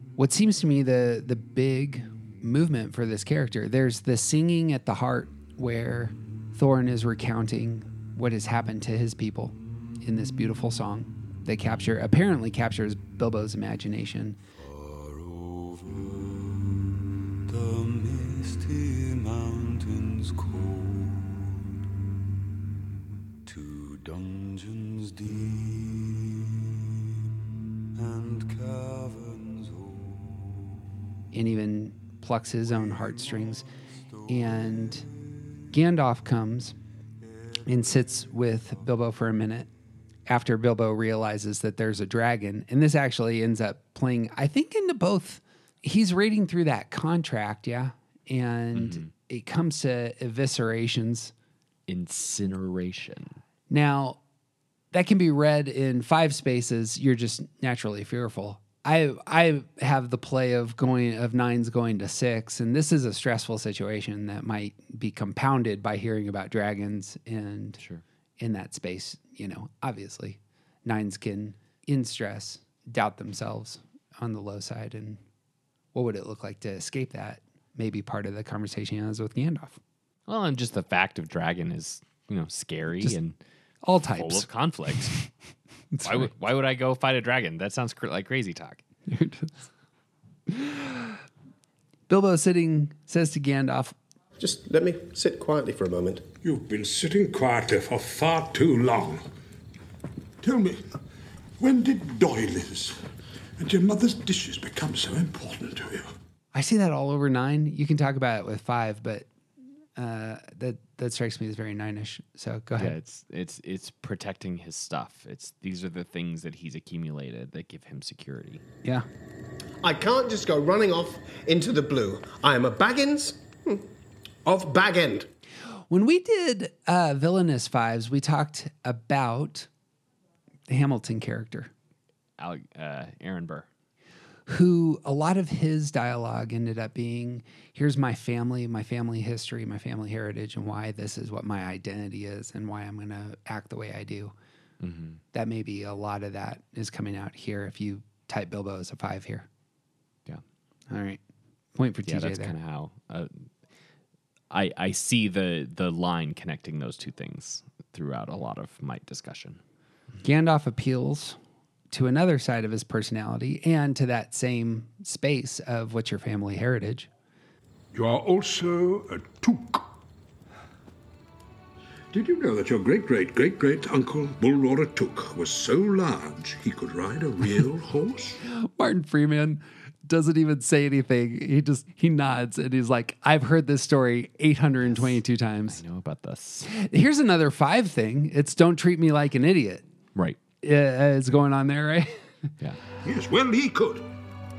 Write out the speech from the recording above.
what seems to me the the big movement for this character? There's the singing at the heart where Thorin is recounting what has happened to his people in this beautiful song that capture apparently captures Bilbo's imagination. Mountains cold, to dungeons deep and caverns old. and even plucks his own heartstrings. And Gandalf comes and sits with Bilbo for a minute after Bilbo realizes that there's a dragon. And this actually ends up playing, I think, into both. He's reading through that contract, yeah. And mm-hmm. It comes to eviscerations. Incineration. Now, that can be read in five spaces. You're just naturally fearful. I I have the play of going of nines going to six, and this is a stressful situation that might be compounded by hearing about dragons and in that space. You know, obviously, nines can in stress doubt themselves on the low side, and what would it look like to escape that? Maybe part of the conversation he has with Gandalf. Well, and just the fact of dragon is, you know, scary Just and all full types. of conflict. why would why would I go fight a dragon? That sounds cr- like crazy talk. Bilbo sitting says to Gandalf, Just let me sit quietly for a moment. You've been sitting quietly for far too long. Tell me, when did doilies and your mother's dishes become so important to you? I see that all over nine. You can talk about it with five, but uh, that that strikes me as very nine-ish. So go ahead. Yeah, ahead. it's it's it's protecting his stuff. It's these are the things that he's accumulated that give him security. Yeah. I can't just go running off into the blue. I am a Baggins hmm, of Bag End. When we did uh, villainous fives, we talked about the Hamilton character, Al, uh, Aaron Burr. Who a lot of his dialogue ended up being, "Here's my family, my family history, my family heritage, and why this is what my identity is, and why I'm going to act the way I do." That maybe a lot of that is coming out here if you type Bilbo as a five here. Yeah. All right. Point for Yeah, TJ that's there. kind of how uh, I I see the the line connecting those two things throughout a lot of my discussion. Gandalf appeals to another side of his personality and to that same space of what's your family heritage. You are also a Took. Did you know that your great great great great uncle Bullroarer Took was so large he could ride a real horse? Martin Freeman doesn't even say anything. He just he nods and he's like, "I've heard this story 822 times." I know about this. Here's another five thing. It's don't treat me like an idiot. Right. Uh, is going on there, right? Yeah. Yes, well, he could.